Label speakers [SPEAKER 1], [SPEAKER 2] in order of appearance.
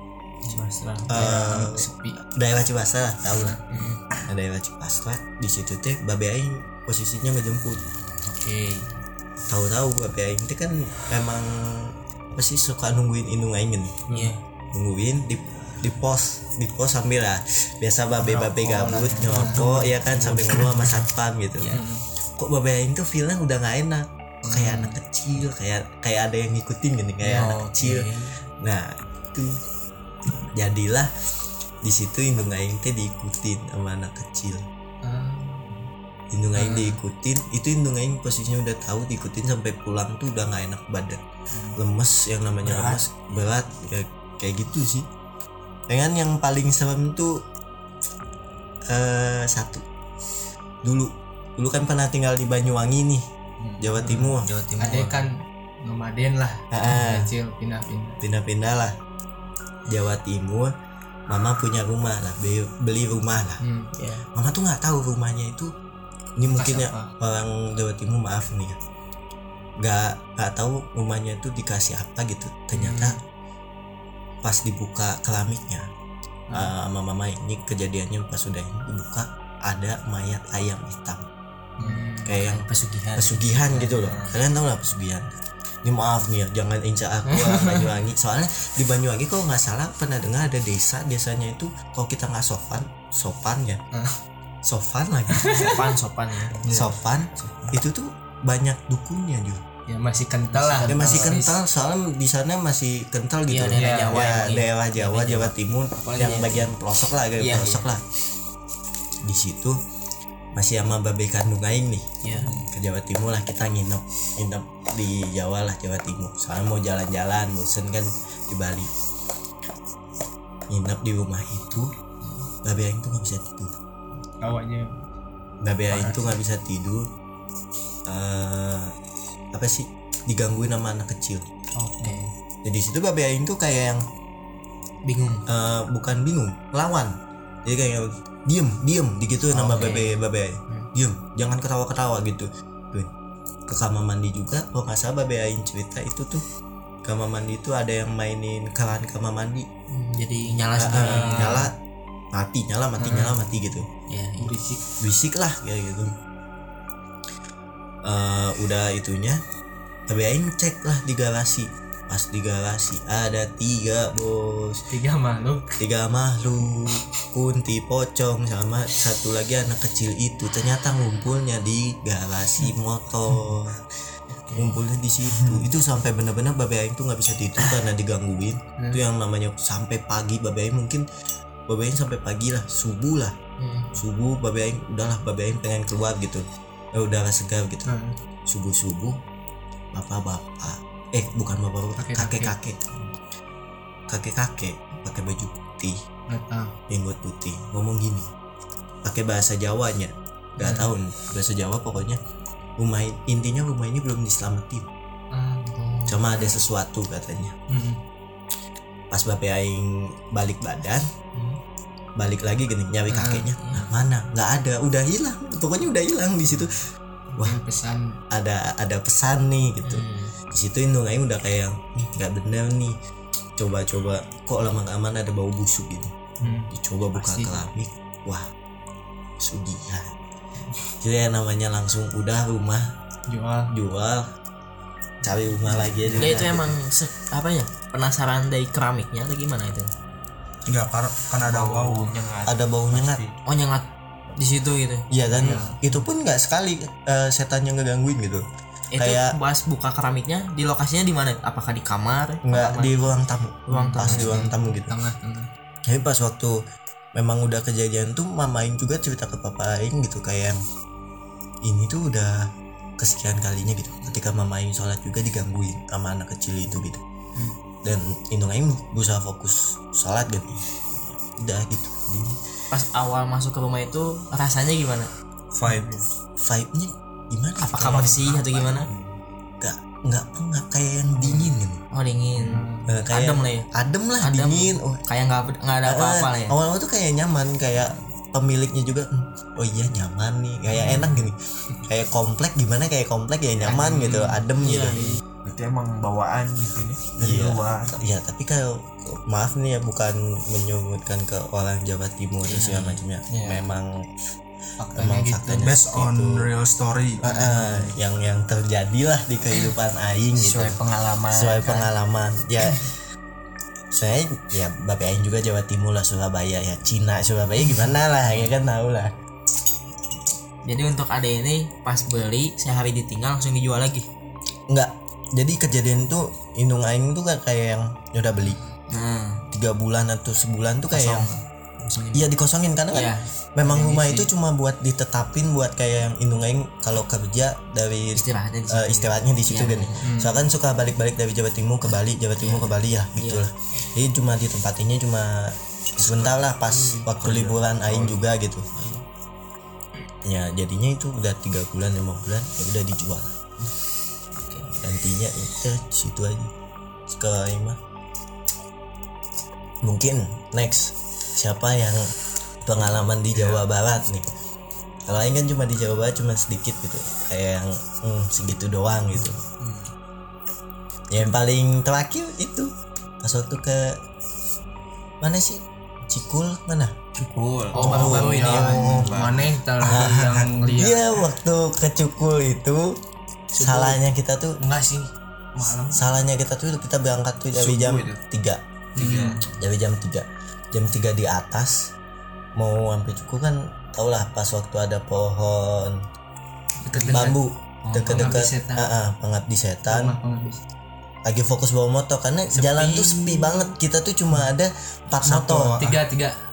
[SPEAKER 1] swasta
[SPEAKER 2] Eh,
[SPEAKER 3] sepi.
[SPEAKER 2] daerah Ciwasa lah tahu lah Nah, daerah Ciwasa di situ teh babe aing posisinya ngejemput.
[SPEAKER 1] Oke.
[SPEAKER 2] Tahu-tahu babe aing teh kan emang apa sih suka nungguin indung aing
[SPEAKER 1] iya.
[SPEAKER 2] Nungguin di di pos di pos sambil lah. Biasa babe babe gabut nyokok ya kan sambil ngobrol sama satpam gitu. Kok babe aing tuh feelnya udah nggak enak kayak anak kecil kayak kayak ada yang ngikutin gini kayak anak
[SPEAKER 1] Oke.
[SPEAKER 2] kecil nah itu jadilah di situ indung aing teh diikutin sama anak kecil. Indung aing diikutin itu indung aing posisinya udah tahu diikutin sampai pulang tuh udah nggak enak badan. Lemes yang namanya lemes berat ya, kayak gitu sih. Dengan yang paling serem tuh eh satu. Dulu dulu kan pernah tinggal di Banyuwangi nih Jawa Timur.
[SPEAKER 1] Jawa Timur
[SPEAKER 3] ada kan nomaden lah.
[SPEAKER 2] Ah.
[SPEAKER 3] kecil pindah-pindah.
[SPEAKER 2] Pindah-pindah lah. Jawa Timur Mama punya rumah lah. Beli, beli rumah lah.
[SPEAKER 3] Hmm.
[SPEAKER 1] ya.
[SPEAKER 2] Mama tuh nggak tahu rumahnya itu. Ini mungkin ya orang Jawa Timur maaf nih ya. Nggak nggak tahu rumahnya itu dikasih apa gitu. Ternyata pas dibuka keramiknya uh, sama mama ini kejadiannya pas sudah ini dibuka ada mayat ayam hitam.
[SPEAKER 3] Hmm.
[SPEAKER 2] Kayak yang
[SPEAKER 1] pesugihan.
[SPEAKER 2] pesugihan gitu loh. Kalian tahu lah pesugihan. Ini maaf nih ya jangan inca aku Banyuwangi. Soalnya di Banyuwangi kalau nggak salah pernah dengar ada desa desanya itu kalau kita nggak sopan sopan ya. Sopan lagi.
[SPEAKER 1] Sopan sopan ya.
[SPEAKER 2] Sopan. Itu tuh banyak dukunnya juga
[SPEAKER 3] ya masih kental lah.
[SPEAKER 2] Ya masih kental. Soalnya di sana masih kental gitu.
[SPEAKER 1] Iya, daerah
[SPEAKER 2] ya,
[SPEAKER 1] Jawa
[SPEAKER 2] ya,
[SPEAKER 1] ya.
[SPEAKER 2] daerah Jawa Jawa. Timur.
[SPEAKER 1] Apalagi
[SPEAKER 2] yang
[SPEAKER 1] ya.
[SPEAKER 2] bagian pelosok lah agak
[SPEAKER 1] Iya,
[SPEAKER 2] pelosok lah. Di situ masih sama babe kandung aing nih.
[SPEAKER 1] Ya
[SPEAKER 2] ke Jawa Timur lah kita nginep nginep di Jawa lah Jawa Timur. Soalnya mau jalan-jalan bosen kan di Bali. Nginep di rumah itu babe aing tuh nggak bisa tidur.
[SPEAKER 3] Awalnya
[SPEAKER 2] babe aing tuh nggak bisa tidur. Eh apa sih? Digangguin sama anak kecil.
[SPEAKER 1] Oke.
[SPEAKER 2] Jadi situ babe aing tuh kayak yang
[SPEAKER 1] bingung.
[SPEAKER 2] Eh, bukan bingung lawan. Jadi kayak diem diem digituin nama
[SPEAKER 1] Oke.
[SPEAKER 2] babe babe. Aing. diem jangan ketawa ketawa gitu. Tuh ke kamar mandi juga kalau nggak salah babe aing cerita itu tuh. Kamar mandi itu ada yang mainin keran kamar mandi.
[SPEAKER 1] Hmm, jadi nyala
[SPEAKER 2] ah, nyala. Mati nyala mati nyala mati gitu.
[SPEAKER 1] Ya iya.
[SPEAKER 3] berisik.
[SPEAKER 2] Berisik lah kayak gitu. Eh, udah itunya tapi aing cek lah di garasi pas di garasi ada tiga bos.
[SPEAKER 3] Tiga makhluk.
[SPEAKER 2] Tiga makhluk. Kunti pocong sama satu lagi anak kecil itu. Ternyata ngumpulnya di garasi motor. Ngumpulnya di situ. Itu sampai bener-bener babe aing tuh nggak bisa tidur karena digangguin. Itu yang namanya sampai pagi babe aing mungkin babe aing sampai pagi lah subuh lah.
[SPEAKER 1] Hmm.
[SPEAKER 2] subuh babe aing udahlah babe aing pengen keluar gitu. Eh, udara segar gitu.
[SPEAKER 3] Hmm.
[SPEAKER 2] subuh subuh bapak-bapak eh bukan bapak-bapak
[SPEAKER 3] Kakek-kakek.
[SPEAKER 2] kakek-kakek. Pakai baju putih. Jenggot putih. Ngomong gini pakai bahasa Jawanya. Nggak tahu nih, bahasa Jawa pokoknya. Rumah in- intinya rumah ini belum diselamatin.
[SPEAKER 3] Ah
[SPEAKER 2] cuma ada sesuatu katanya.
[SPEAKER 3] Hmm.
[SPEAKER 2] pas bape aing balik badan balik lagi gini nyari kakeknya. Nah, mana? Nggak ada. Udah hilang. Pokoknya udah hilang di situ. Wah.
[SPEAKER 3] pesan.
[SPEAKER 2] Ada ada pesan nih gitu di situ Indung Aing udah kayak nih nggak bener nih coba-coba kok lama aman ada bau busuk gitu
[SPEAKER 3] Hmm.
[SPEAKER 2] dicoba buka
[SPEAKER 3] Pasti.
[SPEAKER 2] keramik wah sugihan jadi yang namanya langsung udah rumah
[SPEAKER 3] jual
[SPEAKER 2] jual cari rumah lagi aja
[SPEAKER 1] Ya itu emang se- apa ya penasaran dari keramiknya atau gimana itu?
[SPEAKER 4] Enggak, karena kan ada bau.
[SPEAKER 2] ada bau nyengat
[SPEAKER 1] Oh nyengat di situ gitu.
[SPEAKER 2] Iya kan itu pun nggak sekali setan yang ngegangguin gitu
[SPEAKER 1] Itu
[SPEAKER 2] Kayak-
[SPEAKER 1] pas buka keramiknya di lokasinya di mana? Apakah di kamar?
[SPEAKER 2] nggak di ruang tamu
[SPEAKER 1] Ruang
[SPEAKER 2] pas
[SPEAKER 1] tamu.
[SPEAKER 2] di ruang tamu gitu
[SPEAKER 3] tengah-tengah
[SPEAKER 2] tapi pas waktu memang udah kejadian tuh mama Aing juga cerita ke papa Aing gitu kayak ini tuh udah kesekian kalinya gitu ketika mama Aing sholat juga digangguin sama anak kecil itu gitu dan Indung Aing berusaha fokus sholat gitu udah gitu Jadi,
[SPEAKER 1] Pas awal masuk ke rumah itu rasanya gimana?
[SPEAKER 4] Vibe.
[SPEAKER 2] vibe-nya gimana
[SPEAKER 1] Apakah bersih atau gimana?
[SPEAKER 2] nggak nggak nggak kayak yang dingin gitu
[SPEAKER 1] Oh dingin.
[SPEAKER 2] Eh, kayak
[SPEAKER 1] Adem lah ya.
[SPEAKER 2] adem lah
[SPEAKER 1] Adem.
[SPEAKER 2] dingin oh,
[SPEAKER 1] Kayak nggak nggak ada apa-apa lah ya.
[SPEAKER 2] awal-awal tuh kayak nyaman kayak pemiliknya juga "Hmm, oh iya nyaman nih kayak enak gini kayak komplek gimana kayak komplek ya nyaman gitu adem
[SPEAKER 1] Iya.
[SPEAKER 2] gitu
[SPEAKER 5] Berarti emang bawaan gitu ya dari
[SPEAKER 2] Iya.
[SPEAKER 5] luar.
[SPEAKER 2] ya tapi kalau maaf nih ya bukan menyebutkan ke orang Jawa Timur dan segala macamnya memang
[SPEAKER 3] faktanya gitu
[SPEAKER 2] faktanya
[SPEAKER 4] Based on
[SPEAKER 2] itu.
[SPEAKER 4] real story.
[SPEAKER 2] Ah, ah, yang yang terjadi lah di kehidupan Aing gitu
[SPEAKER 5] Sesuai pengalaman.
[SPEAKER 2] sesuai pengalaman ya saya ya bapak Aing juga Jawa Timur lah Surabaya ya Cina Surabaya gimana lah ya kan tahu lah
[SPEAKER 1] Jadi untuk ade ini pas beli sehari ditinggal langsung dijual lagi.
[SPEAKER 2] Enggak. Jadi kejadian tuh Indung Aing tuh kan kayak yang ya udah beli
[SPEAKER 1] Nah,
[SPEAKER 2] tiga bulan atau sebulan tuh kayak yang
[SPEAKER 1] langsung
[SPEAKER 2] iya dikosongin karena kan
[SPEAKER 1] Iya.
[SPEAKER 2] memang rumah itu cuma buat ditetapin buat kayak yang Indung Aing kalau kerja dari
[SPEAKER 1] istirahatnya di
[SPEAKER 2] eh, istirahatnya di situ
[SPEAKER 1] Iya.
[SPEAKER 2] kan ya. Soalnya kan suka balik-balik dari Jawa Timur ke Bali, Jawa Timur ke Bali ya gitu lah. Jadi cuma ditempatinnya cuma sebentar lah pas waktu liburan Aing juga gitu. Ya jadinya itu udah tiga bulan lima bulan ya udah dijual. Gantinya itu situ aja. Sekarang mah mungkin next siapa yang pengalaman di Jawa Barat nih? Kalau Aing kan cuma di Jawa Barat cuma sedikit gitu kayak yang hmm, segitu doang gitu. Yang paling terakhir itu pas waktu ke mana sih? Cikul mana?
[SPEAKER 3] Cukul
[SPEAKER 1] Oh, baru-baru ini ya.
[SPEAKER 3] mana tadi yang lihat
[SPEAKER 2] Iya waktu ke Cikul itu salahnya kita tuh
[SPEAKER 3] enggak sih malam.
[SPEAKER 2] salahnya kita tuh kita berangkat tuh dari jam
[SPEAKER 3] itu.
[SPEAKER 2] 3
[SPEAKER 3] tiga.
[SPEAKER 2] Dari jam 3 jam 3 di atas mau sampai Cikul kan tau lah pas waktu ada pohon
[SPEAKER 3] deket
[SPEAKER 2] bambu
[SPEAKER 3] Oh,
[SPEAKER 2] dekat-dekat
[SPEAKER 3] pengabdi setan.
[SPEAKER 2] ah, ah, pengabdi setan.
[SPEAKER 3] Rumah pengabdi
[SPEAKER 2] lagi fokus bawa motor karena jalan tuh sepi banget. Kita tuh cuma ada empat motor.
[SPEAKER 3] tiga tiga.